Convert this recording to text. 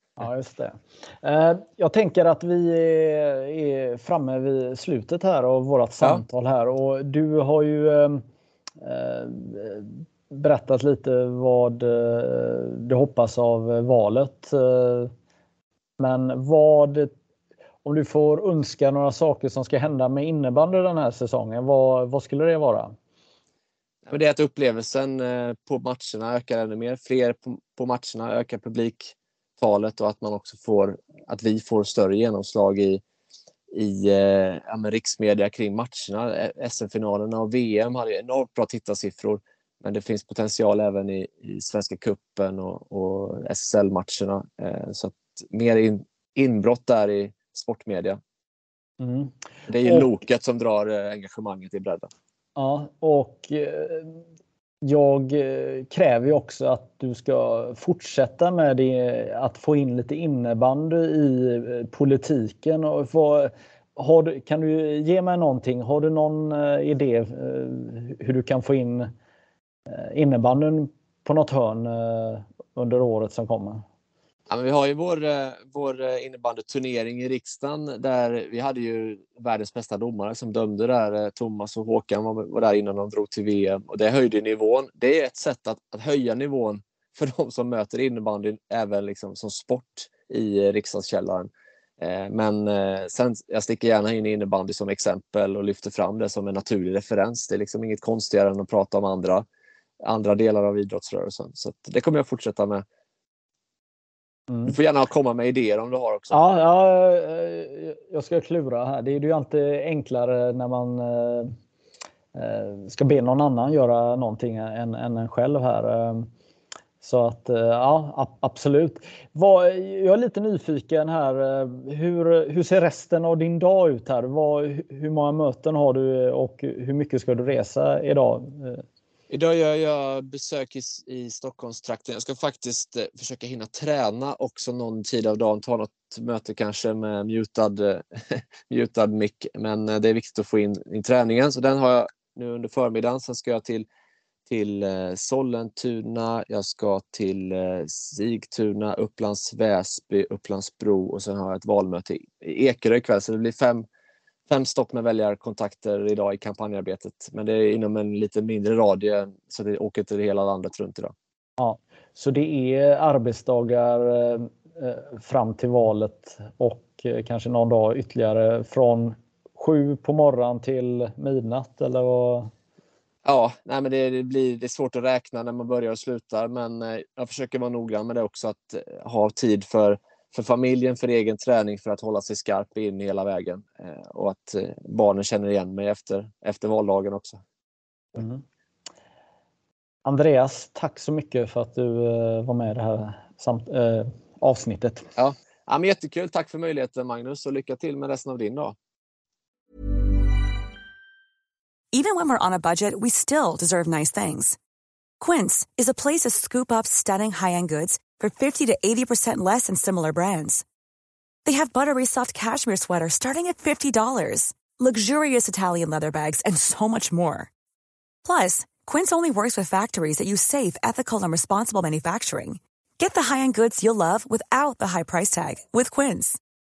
Ja, just det. Eh, jag tänker att vi är framme vid slutet här av vårt samtal här och du har ju eh, eh, berättat lite vad du hoppas av valet. Men vad, om du får önska några saker som ska hända med innebandy den här säsongen, vad, vad skulle det vara? Det är att upplevelsen på matcherna ökar ännu mer. Fler på matcherna ökar publik talet och att man också får att vi får större genomslag i, i eh, ja, riksmedia kring matcherna. Eh, SM-finalerna och VM hade enormt bra tittarsiffror. Men det finns potential även i, i Svenska cupen och, och SSL-matcherna. Eh, så att mer in, inbrott där i sportmedia. Mm. Det är ju och, loket som drar eh, engagemanget i bredden. Ja, och eh, jag eh, kräver ju också att du ska fortsätta med det, att få in lite innebandy i eh, politiken. Och få, har, kan du ge mig någonting? Har du någon eh, idé hur du kan få in innebandyn på något hörn under året som kommer? Ja, men vi har ju vår, eh, vår eh, innebandyturnering i riksdagen där vi hade ju världens bästa domare som dömde där. Eh, Thomas och Håkan var, var där innan de drog till VM och det höjde nivån. Det är ett sätt att, att höja nivån för de som möter innebandyn även liksom som sport i riksdagskällaren. Men sen, jag sticker gärna in innebandy som exempel och lyfter fram det som en naturlig referens. Det är liksom inget konstigare än att prata om andra, andra delar av idrottsrörelsen. Så det kommer jag fortsätta med. Mm. Du får gärna komma med idéer om du har också. Ja, ja jag ska klura här. Det är ju alltid enklare när man eh, eh, ska be någon annan göra någonting än, än en själv här. Eh, så att ja, absolut. jag är lite nyfiken här. Hur, hur ser resten av din dag ut här? hur många möten har du och hur mycket ska du resa idag? Idag gör jag besök i, i Stockholmstrakten. Jag ska faktiskt eh, försöka hinna träna också någon tid av dagen. Ta något möte kanske med mutad, mutad mick. Men eh, det är viktigt att få in, in träningen. Så den har jag nu under förmiddagen. Sen ska jag till, till eh, Sollentuna, jag ska till eh, Sigtuna, Upplands Väsby, Upplands-Bro och sen har jag ett valmöte i Ekerö ikväll. Så det blir fem fem stopp med väljarkontakter idag i kampanjarbetet. Men det är inom en lite mindre radie så det åker till hela landet runt idag. Ja, så det är arbetsdagar eh, fram till valet och eh, kanske någon dag ytterligare från sju på morgonen till midnatt eller vad? Ja, nej men det, det, blir, det är svårt att räkna när man börjar och slutar men eh, jag försöker vara noggrann med det också att ha tid för för familjen, för egen träning, för att hålla sig skarp in hela vägen. Eh, och att eh, barnen känner igen mig efter, efter valdagen också. Mm. Andreas, tack så mycket för att du eh, var med i det här samt, avsnittet. Ja. ja, men jättekul. Tack för möjligheten Magnus och lycka till med resten av din dag. Even when we're on a budget we still deserve nice things. Quince is a place to scoop up stunning high-end goods for 50 to 80% less than similar brands. They have buttery soft cashmere sweaters starting at $50, luxurious Italian leather bags, and so much more. Plus, Quince only works with factories that use safe, ethical, and responsible manufacturing. Get the high-end goods you'll love without the high price tag with Quince.